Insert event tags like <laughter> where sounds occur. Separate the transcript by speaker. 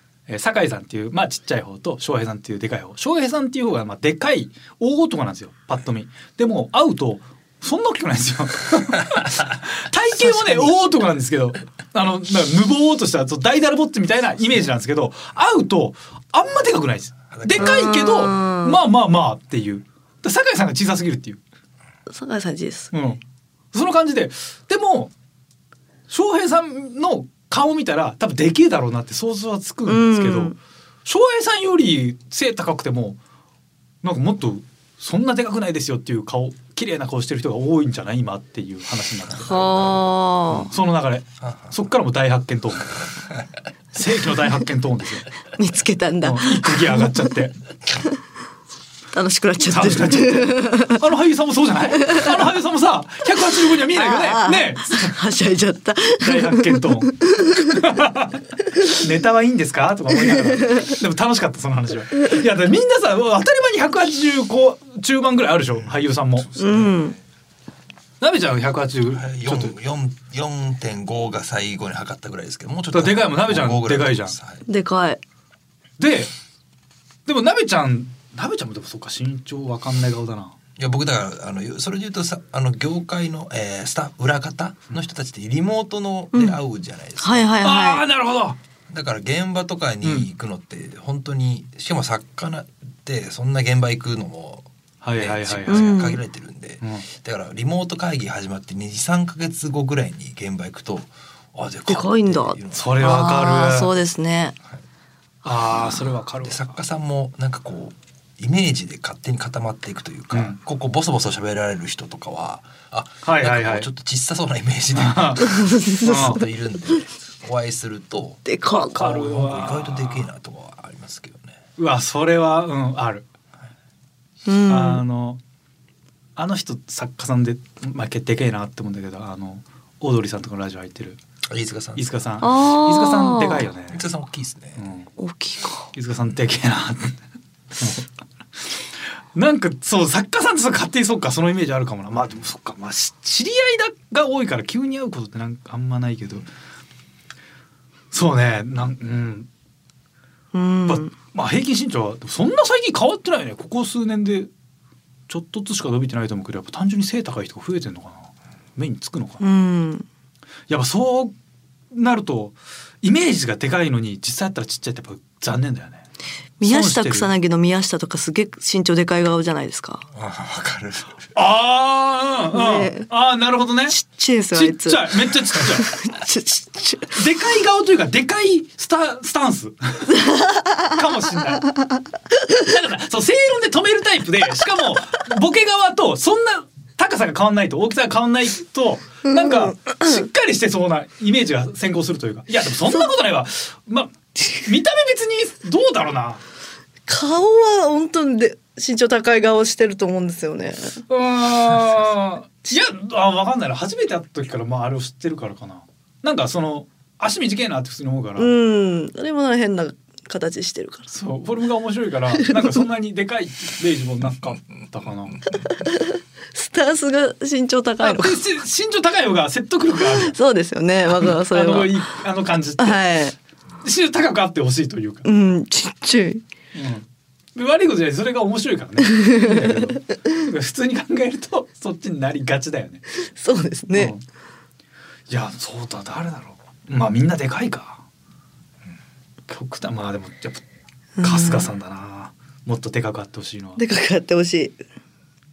Speaker 1: えー、酒井さんっていうまあちっちゃい方と翔平さんっていうでかい方翔平さんっていう方がまあでかい大男なんですよパッと見でも会うとそんな大きくないんですよ
Speaker 2: <laughs>
Speaker 1: 体型もね大男なんですけどあのなんか無謀としたそう大だらぼっちみたいなイメージなんですけど会うとあんまでかくないですでかいけど
Speaker 2: うん
Speaker 1: まあまあまあっていうだ酒井さんが小さすぎるっていう
Speaker 2: 酒井さんちです
Speaker 1: うん、その感じででも翔平さんの顔見たら多分でけえだろうなって想像はつくんですけど、
Speaker 2: うん
Speaker 1: 翔平さんより背高くてもなんかもっとそんなでかくないですよっていう顔綺麗な顔してる人が多いんじゃない今っていう話になって
Speaker 2: はあ、
Speaker 1: その流れ
Speaker 3: あ
Speaker 1: そっからもう大発見トーン世紀の大発見トーンですよ
Speaker 2: 見つけたんだ
Speaker 1: もう。一個ギア上がっちゃって
Speaker 2: 楽しくなっちゃっ
Speaker 1: 楽
Speaker 2: て
Speaker 1: しくなっ
Speaker 2: る。
Speaker 1: ちゃってあの俳優さんもそうじゃないあの俳優さんもさ185には見えない
Speaker 2: あ
Speaker 1: よ
Speaker 2: あ
Speaker 1: ねねえ
Speaker 2: はしゃいじゃった。
Speaker 1: 大発見トーン <laughs> ネタはいいんですかとか思いながらでも楽しかったその話はいやだからみんなさ当たり前に180こう中盤ぐらいあるでしょ俳優さんも
Speaker 2: うん。
Speaker 1: なべちゃんは180ちょっと
Speaker 3: 4 4 4.5が最後に測ったぐらいですけどもうちょっ
Speaker 1: だ
Speaker 3: と
Speaker 1: からでかいもん鍋ちゃん
Speaker 3: 5ぐら
Speaker 1: でかいじゃん
Speaker 3: は
Speaker 2: でかい。
Speaker 1: ででもなべちゃんなべちゃんもでもそっか身長わかんない顔だない
Speaker 3: や僕だからあのそれで言うとさあの業界の、えースタッフ裏方の人たちってリモートので会うじゃないですか、
Speaker 2: はいはい
Speaker 1: ああ
Speaker 2: は
Speaker 1: ーなるほど
Speaker 3: だから現場とかに行くのって本当に、しかも作家なってそんな現場行くのも、
Speaker 1: はいはいはいはい
Speaker 3: 時間が限られてるんで、
Speaker 1: うん
Speaker 3: だからリモート会議始まって23か月後ぐらいに現場行くとあでか
Speaker 2: でかいんだ
Speaker 3: っていうのが
Speaker 1: そ
Speaker 2: い。
Speaker 1: れわか
Speaker 2: あー
Speaker 1: る
Speaker 2: そうですね。
Speaker 1: ああそれわかる
Speaker 2: <laughs>
Speaker 3: で作家さんもなんかこうイメージで勝手に固まっていくというか、
Speaker 1: うん
Speaker 3: ここボソボソ喋られる人とかはあ、
Speaker 1: はいはいは
Speaker 3: な
Speaker 1: い
Speaker 3: んかこうちょっと小さそうなイメー
Speaker 1: <laughs>
Speaker 3: ジでずっといるんでお会いすると
Speaker 2: でか
Speaker 1: わか
Speaker 2: か
Speaker 1: る
Speaker 3: 意
Speaker 1: わ
Speaker 3: 外とでけえなとかはありますけどね。
Speaker 1: うわそれはうんある、
Speaker 2: うん。
Speaker 1: あ
Speaker 2: あ
Speaker 1: のあの人作家さんでまあでけえなって思うんだけどあのオードリーさんとかのラジオ入ってる
Speaker 3: 飯塚さん
Speaker 1: 飯塚さん
Speaker 2: あー
Speaker 1: 飯塚さんでかいよね
Speaker 3: 飯塚さん大きいですね。
Speaker 1: うん
Speaker 2: 大きいか。
Speaker 1: 飯塚さんでけえな <laughs> ってなんかそう作家さんってそう勝手にそっかそのイメージあるかもなまあでもそっか、まあ、し知り合いだが多いから急に会うことってなんかあんまないけどそうねなんうん
Speaker 2: うん。
Speaker 1: やっぱまあ平均身長はでもそんな最近変わってないよねここ数年でちょっとずつしか伸びてないと思うけどやっぱ単純に背高い人が増えてんのかな目につくのかな、
Speaker 2: うん。
Speaker 1: やっぱそうなるとイメージがでかいのに実際やったらちっちゃいってやっぱ残念だよね
Speaker 2: 宮下草
Speaker 1: い
Speaker 2: 薙の宮下とかすげえ身長でかい顔じゃないですか。
Speaker 3: あわかる。
Speaker 1: ああ、うんうん
Speaker 2: ね
Speaker 1: あーなるほどねち
Speaker 2: ちっちゃいですよあ
Speaker 1: っ
Speaker 2: いつ。
Speaker 1: ちゃいめっちゃちっちゃ
Speaker 2: <laughs> ちちっちゃい。
Speaker 1: いでかい顔というかでかいスタスタン <laughs> スかもしんないだからそう正論で止めるタイプでしかもボケ側とそんな高さが変わんないと大きさが変わんないとなんかしっかりしてそうなイメージが先行するというかいやでもそんなことないわまあ見た目別にどうだろうな
Speaker 2: 顔は本当にで身長高い顔してると思うんですよね。
Speaker 1: うーんいやあ分かんないな初めて会った時から、まあ、あれを知ってるからかななんかその足短いなって普通に思うから、
Speaker 2: うん。あれもなんか変な形してるから。
Speaker 1: そうフォルムが面白い <laughs> からなんかそんなにでかいイメージもなかったかな
Speaker 2: スタンスが身長高
Speaker 1: あ
Speaker 2: いの
Speaker 1: で
Speaker 2: か。
Speaker 1: し身長高い方が説得力がある
Speaker 2: <laughs> そうですよね。わがそれ
Speaker 1: あの
Speaker 2: は。
Speaker 1: いいあの感じって、
Speaker 2: はい。
Speaker 1: 身長高くあってほしいというか、
Speaker 2: うん。ちっちゃい。
Speaker 1: うん、悪いことじゃないそれが面白いからねい <laughs> いんだけど普通に考えるとそっちになりがちだよね
Speaker 2: そうですね
Speaker 1: うん。いやそうだ誰だろうまあみんなでかいか、極端まあでもやっぱ春日さんだな、もっとでかくあってほしいのは
Speaker 2: でかくやってほしい。